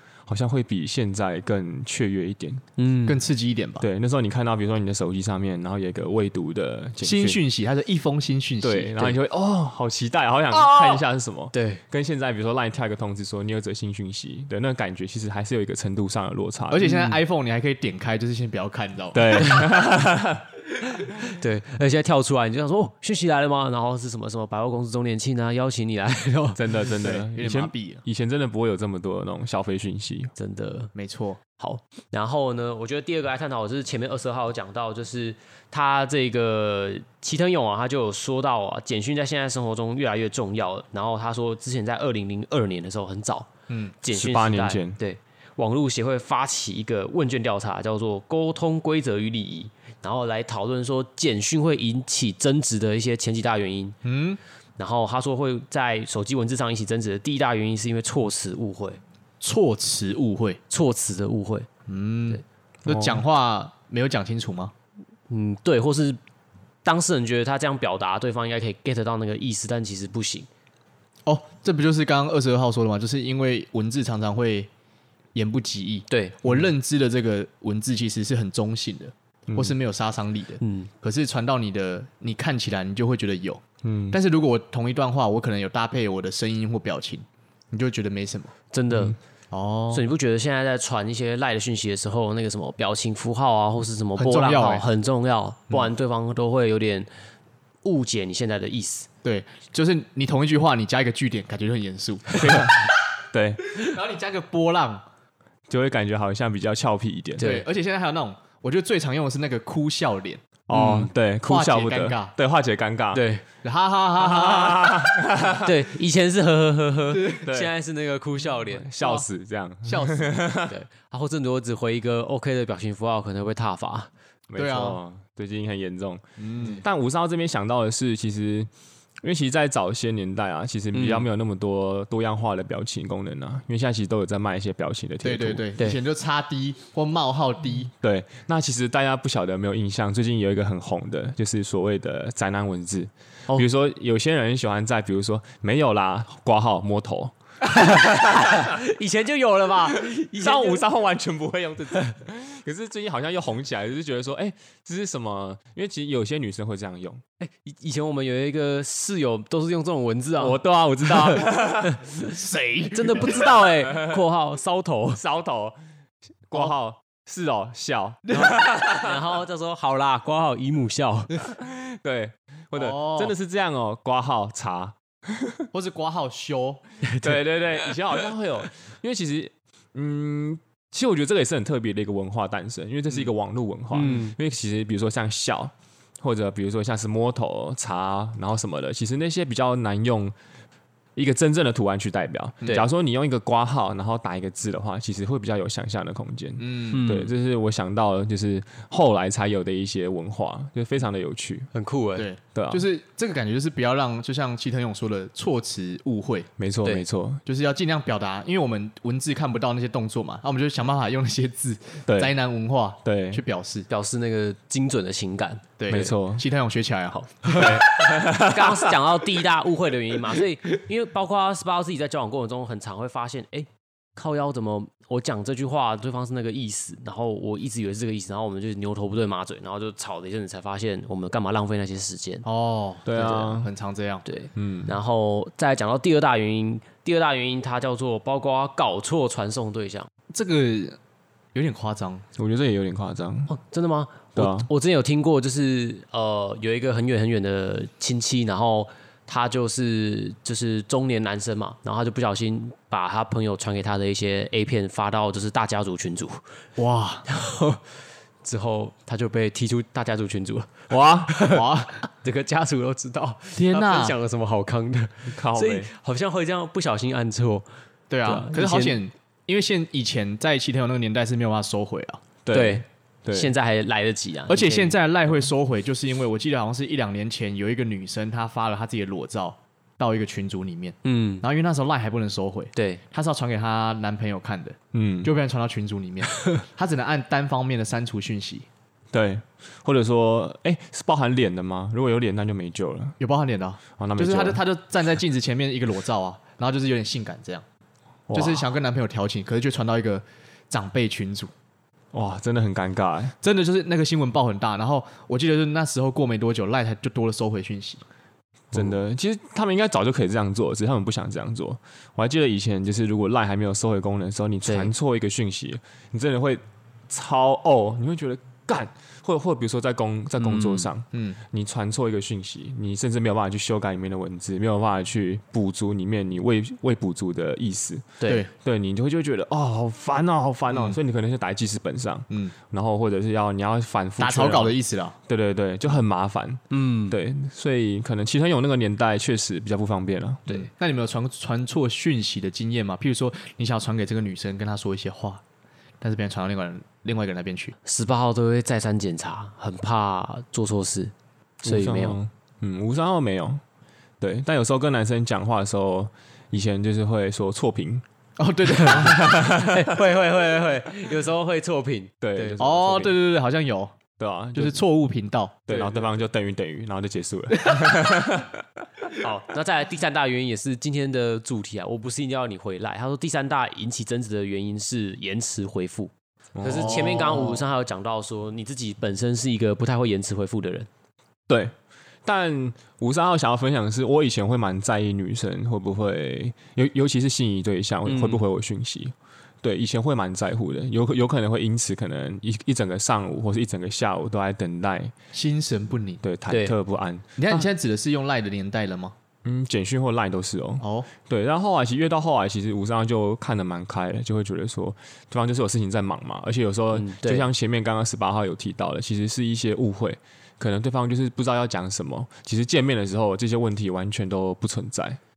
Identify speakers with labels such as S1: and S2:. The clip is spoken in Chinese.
S1: 好像会比现在更雀跃一点。
S2: 嗯，
S3: 更刺激一点吧。
S1: 对，那时候你看到，比如说你的手机上面，然后有一个未读的简
S3: 新，讯息，它是一封新讯息，
S1: 对，然后你就会哦，好期待，好想看一下是什
S3: 哦
S1: 么。
S2: 对，
S1: 跟现在比如说 Line tag 通知说你有则新讯息，对，那个感觉其实还是有一个程度上的落差的。
S3: 而且现在 iPhone 你还可以点开，就是先不要看，你知道吗？
S1: 对，
S2: 对，而且现在跳出来，你就想说哦，讯息来了吗？然后是什么什么百货公司周年庆啊，邀请你来， 然后
S1: 真的真的，
S3: 有点
S1: 以
S3: 麻
S1: 前
S3: 痹啊了。
S1: 以前真的不会有这么多的那种消费讯息。
S2: 真的
S3: 没错，
S2: 好。然后呢，我觉得第二个来探讨，就是前面二十号有讲到，就是他这个齐藤勇啊，他就有说到啊，简讯在现在生活中越来越重要了。然后他说，之前在二零零二年的时候很早，
S3: 嗯，
S2: 简讯时代
S1: 18年前
S2: 对。网络协会发起一个问卷调查，叫做“沟通规则与礼仪”，然后来讨论说简讯会引起争执的一些前几大原因。嗯，然后他说会在手机文字上引起争执的第一大原因是因为措辞误会，
S3: 措辞误会，
S2: 措辞的误会，
S3: 就讲话没有讲清楚吗？
S2: 嗯，对，或是当事人觉得他这样表达，对方应该可以 get 到那个意思，但其实不行。
S3: 哦，这不就是刚刚二十二号说的吗？就是因为文字常常会言不及义。
S2: 对，
S3: 我认知的这个文字其实是很中性的，或是没有杀伤力的。
S2: 嗯，
S3: 可是传到你的，你看起来你就会觉得有。
S1: 嗯，
S3: 但是如果我同一段话，我可能有搭配我的声音或表情，你就会觉得没什么。
S2: 真的，
S3: 哦，
S2: 所以你不觉得现在在传一些赖的讯息的时候，那个什么表情符号啊，或是什么波浪
S3: 很重要
S2: 号
S3: 欸
S2: 很重要，不然对方都会有点误解你现在的意思。
S3: 对，就是你同一句话，你加一个句点，感觉就很严肃；
S1: 对，
S3: 然后你加个波浪，
S1: 就会感觉好像比较俏皮一点。
S2: 对
S3: 对。而且现在还有那种，我觉得最常用的是那个哭笑脸，
S1: 哦，对，哭
S3: 化
S1: 笑
S3: 解
S1: 不
S3: 尴尬
S1: 得，对，化解尴尬，
S2: 对
S3: 哈哈哈哈哈哈，
S2: 啊对，以前是呵呵呵呵，
S1: 对
S2: 现在是那个哭笑脸。
S1: 笑死这样。
S3: 笑死！
S2: 对，啊，或者如果只回一个 OK 的表情符号，可能会踏伐。
S1: 没
S3: 对啊
S1: 错，最近很严重。嗯，但吴少这边想到的是，其实因为其实，在早些年代啊，其实比较没有那么多多样化的表情功能啊，因为现在其实都有在卖一些表情的贴
S3: 对
S1: 图。
S3: 对对，
S2: 对
S3: 以前就叉 D 或冒号 D，
S1: 对，那其实大家不晓得有没有印象，最近有一个很红的，就是所谓的宅男文字。
S2: 哦
S1: 比如说，有些人喜欢在，比如说没有啦，挂号摸头。
S2: 以前就有了 吧？以前
S1: 上
S2: 就
S1: 午上午完全不会用这种， 可是最近好像又红起来，就是觉得说，哎、这是什么？因为其实有些女生会这样用。
S2: 以以前我们有一个室友都是用这种文字啊，
S1: 我对啊，我知道 啊，
S3: 谁？
S2: 真的不知道哎、 括号烧头，
S1: 烧头，挂号、是哦，笑，
S2: 然后就说好啦，括号姨母 笑，
S1: 对，或者、
S3: 哦
S1: 真的是这样哦，挂号查，
S3: 或是挂号修？
S1: 对对对，以前好像会有，因为其实，嗯，其实我觉得这个也是很特别的一个文化诞生，因为这是一个网络文化，
S2: 嗯
S1: 因为其实比如说像笑，或者比如说像是摸头、茶，然后什么的，其实那些比较难用。一个真正的图案去代表。
S2: 嗯对
S1: 假如说你用一个挂号，然后打一个字的话，其实会比较有想象的空间。
S2: 嗯
S3: 嗯，
S1: 对，这是我想到，就是后来才有的一些文化，就非常的有趣，
S2: 很酷哎、
S3: 对，
S1: 对啊，
S3: 就是这个感觉，就是不要让，就像齐藤勇说的，措辞误会，
S1: 没错，
S2: 对
S1: 没错，
S3: 就是要尽量表达，因为我们文字看不到那些动作嘛，那我们就想办法用那些字，
S1: 对
S3: 灾难文化
S1: 对
S3: 去，表示。
S2: 表示那个精准的情 感。
S3: 对，
S1: 没错
S3: 齐藤勇学起来啊好。
S2: 刚刚是讲到第一大误会的原 因嘛，所以因为包括十八号自己在交往过程中，很常会发现，哎、靠腰怎么我讲这句话，对方是那个意思，然后我一直以为是这个意思，然后我们就是牛头不对马嘴，然后就吵了一阵子，才发现我们干嘛浪费那些时间。
S3: 哦，
S1: 对啊
S3: 很常这样。
S2: 对，
S1: 嗯，
S2: 然后再讲到第二大原因，第二大原因它叫做包括搞错传送对象。
S3: 这个有点夸张，
S1: 我觉得这也有点夸张，
S2: 哦，真的吗？
S1: 对啊
S2: 我我之前有听过，就是呃，有一个很远很远的亲戚，然后他就是就是中年男生嘛，然后他就不小心把他朋友传给他的一些 A 片发到就是大家族群组，
S3: 哇
S2: 之后他就被踢出大家族群组了，
S1: 哇，
S3: 哇，
S2: 整个家族都知道
S3: 天
S2: 他
S3: 哪
S2: 分！享了什么好康的，
S1: 靠
S2: 所以
S1: 北，
S2: 好像会这样不小心按错，
S3: 对
S2: 对
S3: 啊
S2: 啊，
S3: 可是好险，因为现以前在齐藤勇那个年代是没有办法收回啊，
S1: 对对，
S2: 现在还来得及啊，
S3: 而且现在赖会收回，就是因为我记得好像是一两年前有一个女生她发了她自己的裸照到一个群组里面，
S2: 嗯，
S3: 然后因为那时候赖还不能收回，
S2: 对，
S3: 她是要传给她男朋友看的，
S1: 嗯，
S3: 就被人传到群组 里面，她只能按单方面的删除讯息，
S1: 对，或者说，哎，是包含脸的吗？如果有脸，那就没救了，
S3: 有包含脸的啊、
S1: 哦，那没
S3: 就是
S1: 救
S3: 她就
S1: 了，
S3: 她就站在镜子前面一个裸照啊，然后就是有点性感这样，就是想跟男朋友调情，可是却传到一个长辈群组，
S1: 哇，真的很尴尬哎。
S3: 真的就是那个新闻报很大。然后我记得是那时候过没多久，赖才就多了收回讯息。
S1: 真
S3: 哦
S1: 的，其实他们应该早就可以这样做，只是他们不想这样做。我还记得以前，就是如果 LINE 还没有收回功能的时候，你
S2: 对
S1: 传错一个讯息，你真的会超哦，你会觉得干，或或比如说在工在工作上，
S3: 嗯，
S1: 你传错一个讯息，你甚至没有办法去修改里面的文字，没有办法去补足里面你未未补足的意思，
S2: 对，
S1: 对你就会就会觉得哦，好烦哦，好烦哦，所以你可能是打在记事本上，
S3: 嗯，
S1: 然后或者是要你要反复
S3: 打
S1: 确认
S3: 草稿的意思啦。
S1: 对对对，就很麻烦。嗯，对，所以可能齐川勇那个年代确实比较不方便了。
S3: 对，那你们有传传错讯息的经验吗？譬如说，你想要传给这个女生，跟她说一些话，但是别人传到另外人另外一个人那边去，
S2: 十八号都会再三检查，很怕做错事，所以没
S1: 53
S2: 有。
S1: 号。嗯，五三号没有。对，但有时候跟男生讲话的时候，以前就是会说错评。
S3: 哦， 对对，
S2: 会会会会，有时候会错评。
S1: 对，就是
S3: 哦
S1: 错，评
S3: 对对对，好像有，
S1: 对啊，
S3: 就
S1: 就是是
S3: 错误频道。
S1: 对，然后对方就等于等于，然后就结束了。
S2: 好，那再来第三大原因也是今天的主题啊，我不是一定要你回来。他说第三大引起争执的原因是延迟回复，可
S1: 哦
S2: 是前面刚刚五上还有讲到说你自己本身是一个不太会延迟回复的人，
S1: 对，但五三号想要分享的是，我以前会蛮在意女生会不会，尤尤其是心仪对象会不回我讯息。对，以前会蛮在乎的，有可有可能会因此可能一一整个上午或是一整个下午都在等待，
S3: 心神不宁。
S1: 对，忐
S2: 对
S1: 忑不安。
S3: 你看你现在指的是用赖的年代了吗？
S1: 嗯，简讯或 line 都是哦。
S3: 哦，
S1: 对，然后后来其实越到后来，其实五三就看得蛮开的，就会觉得说对方就是有事情在忙嘛，而且有时候
S2: 嗯对
S1: 就像前面刚刚十八号有提到的，其实是一些误会，可能对方就是不知道要讲什么，其实见面的时候这些问题完全都不存在，